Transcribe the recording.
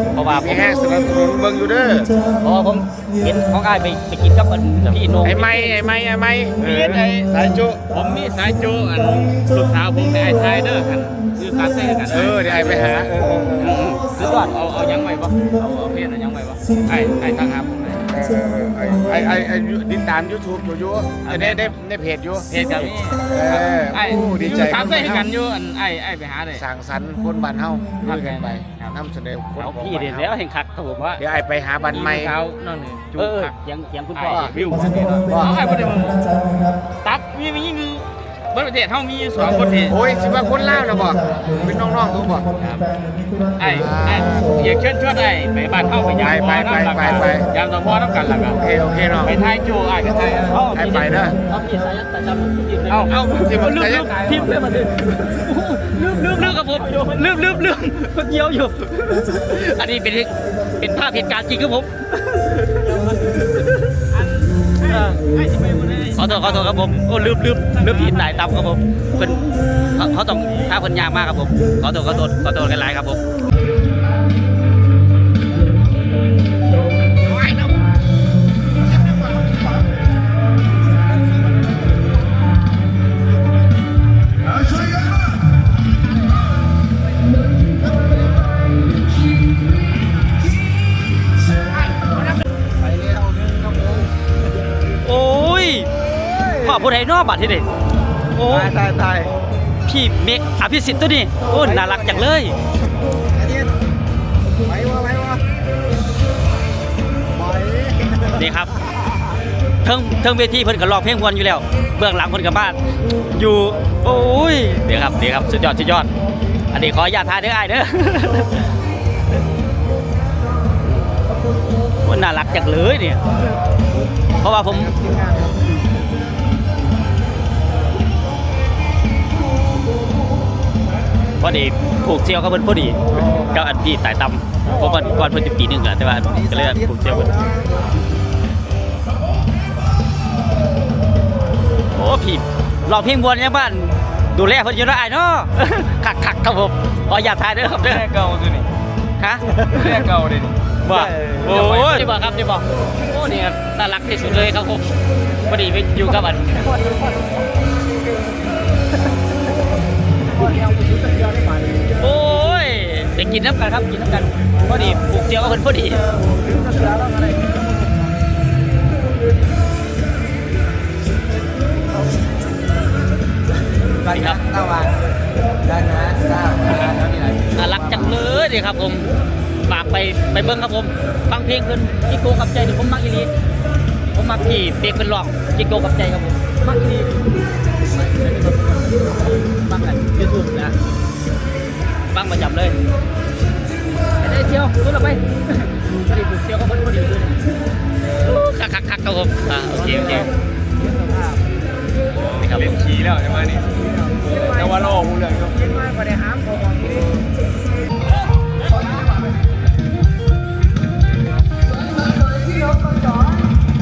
เพราะว่าผมีมแห้งสนับสนุนเบิ่งอยู่เด้อเพราะว่าผมเห็นของอ้ายไปไปกินกับมันพี่โนไอ้ไม้ไอ้ไม้ไอ้ไม้มีไอ้สายจุผมมีสายจูอันลูกสาวผมในไอ้ชายเด้อกันคือสามเส้นกันเออเดี๋ยวไอ้ไปหาเออเออเออสุดยอดเอาเอายังไว้บ่เอาเอาเพี้ยนเอายังไว้บ่ไอ้ไอ้ทักหาผมเลย ไอ้ไอ้ไอ้ไอ้ติดตามยูทูบอยู่อยู่ได้ได้ได้เพจอยู่เพจกับนี่เออไอ้โอ้ดีใจสามเส้นกันอยู่อันไอ้ไอ้ไปหาเลยสร้างสรรค์คนบ้านเฮาด้วยกันไปนำเสนอคนเอาของพี่บ้านเดี๋ยวเฮาแล้วเห็นคักครับผมว่าเดี๋ยวไอ้ไปหาบ้านใหม่เช้านั่นนี่จูเออคักยังยังคุณไอ้พ่อวิวเอาไอ้ประเดี๋ยวตักมีมีนี่คือ เบิร์ดประเทศเฮามีสองคนที่โอ้ยสิว่าคนลาวนะบ่เป็นน้องๆตัวบ่ไอ้ไอ้อยากเชิญชวนไอ้ไปบ้านเฮาไปยามไปไปไปไปยามตะพอน้ำกันล่ะครับโอเคโอเคเนาะไปไทยจูไอ้กันไทยเอาให้ไปเด้อเอาพี่สายยัดแต่จำพี่เอาเอาสิมันลืมใส่ลืยัมงไงพิมพ์เลยมาดิลืมลืมลืมครับผมลืมลืมลืมคนเดียวอยู่อันนี้เป็นเป็นภาพเหตุการณ์จริงครับผมเออไอ้สิไปบ่ได้ขอโทษขอโทษครับผมโอ้ลืมลืม ลืมผิดสายตับครับผมเป็นเขาต้องท่าคนยากมากครับผมขอโทษขอโทษขอโทษกันหลายครับผม พ่อผู้ใดนอกบัตรที่เด็ดโอ้ตายตายตายพี่เมกอภิสิทธิ์ตัวนี้โอ้น่ารักจังเลยอันนี้ไปวะไปวะไปนี่ครับเทิงเทิงเวทีเพิ่นก็ร้องเพลงมวนอยู่แล้ว เบื้องหลังเพิ่นกับบ้าน อยู่โอ้ยเดี๋ยวครับเดี๋ยวครับสุดยอดสุดยอด อันนี้ขออนุญาตทายเด้อไอ้ายเด้อว่าน่ารักจังเลยเนี่ยเพราะว่าผม พอดีผูกเซียวกับเพิ่นพอดีกับอันพี่ตายตำเพราะว่าก่อนเพิ่นจะปีหนึงแหละแต่ว่าก็เลยผูกเซียวเพิ่นโอ้พี่ร้องเพลงบวนยังบ้านดูแลเพิ่นอยู่เนาะไอ้ายเนาะคักคักๆครับผมขออย่าตทายเด้อครับเด้อแม่เก่าตัวนี้ฮะแม่เก่าเลยนี่ว่าโอ้ยดีบอกครับดีบอกโอ้นี่ครับน่ารักที่สุดเลยครับผมพอดีไปอยู่กับอัน โอ้ยไปกินน้ำกันครับกินน้ำกันพอดีปลูกเจียวกับเพิ่นพอดีนี่ครับระวังด้านนะครับผมฝากไปไปเบิ้งครับผมฟังเพลงเพิ่นจิโกกับใจนี่ผมมักอีลีผมมักที่เพลงเพิ่นร้องจิโกกับใจครับผมมักอีลี ฟังกันยูทูบนะฟังประจำเลยไปได้เที่ยวรู้ละไปพอดีผมเที่ยวก็พอดีเลยคักคักคักครับผมอ่าโอเคโอเคนี่ครับผมขี่แล้วใช่ไหมนี่แต่ว่าเราหูเรื่อง